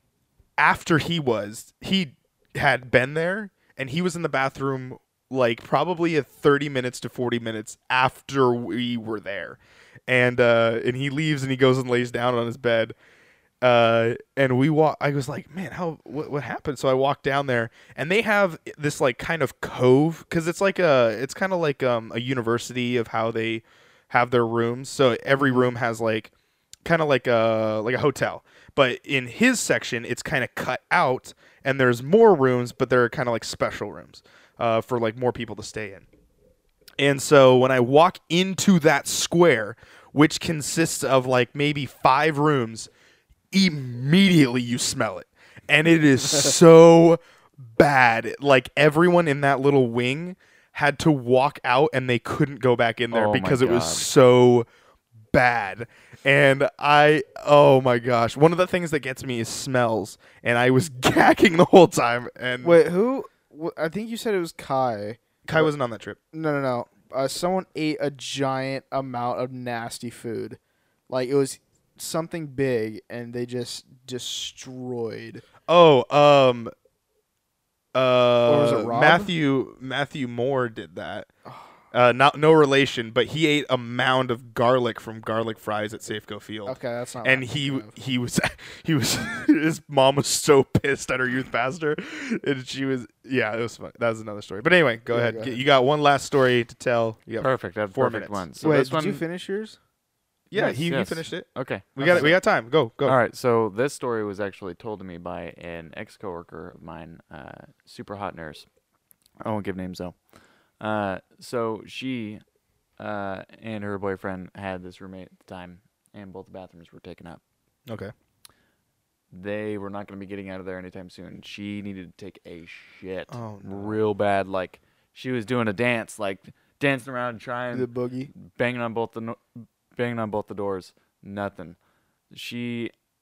after he was, he had been there and he was in the bathroom like probably a 30 minutes to 40 minutes after we were there. And uh and he leaves and he goes and lays down on his bed. Uh and we walk I was like, "Man, how what, what happened?" So I walked down there and they have this like kind of cove cuz it's like a it's kind of like um a university of how they have their rooms. So every room has like kind of like a like a hotel. But in his section, it's kind of cut out, and there's more rooms, but they're kind of like special rooms uh, for like more people to stay in. And so when I walk into that square, which consists of like maybe five rooms, immediately you smell it, and it is so bad. Like everyone in that little wing had to walk out, and they couldn't go back in there Oh my because it was God. so bad. And I, oh my gosh, one of the things that gets me is smells, and I was gagging the whole time. And Wait, who? wh- I think you said it was Kai. Kai wasn't on that trip. No, no, no. Uh, someone ate a giant amount of nasty food, like it was something big, and they just destroyed. Oh, um, was uh, it Rob? Matthew Matthew Moore did that. Uh, not no relation, but he ate a mound of garlic from garlic fries at Safeco Field. Okay, that's not. what and I'm he thinking of. he was he was his mom was so pissed at her youth pastor and she was yeah it was fun. that was another story but anyway go Yeah, ahead, go Get- ahead. you got one last story to tell you got- Perfect. I have Four perfect minutes. one. So Wait, this did one, you finish yours? yeah Yes, he, yes. he finished it Okay. we got it we got time go go All right. So this story was actually told to me by an ex-coworker of mine, uh, super hot nurse. I won't give names though. Uh, so she uh, and her boyfriend had this roommate at the time, and both bathrooms were taken up. okay They were not going to be getting out of there anytime soon. She needed to take a shit Oh, no. real bad. Like she was doing a dance, like dancing around trying The boogie. banging on both the no- banging on both the doors. Nothing. She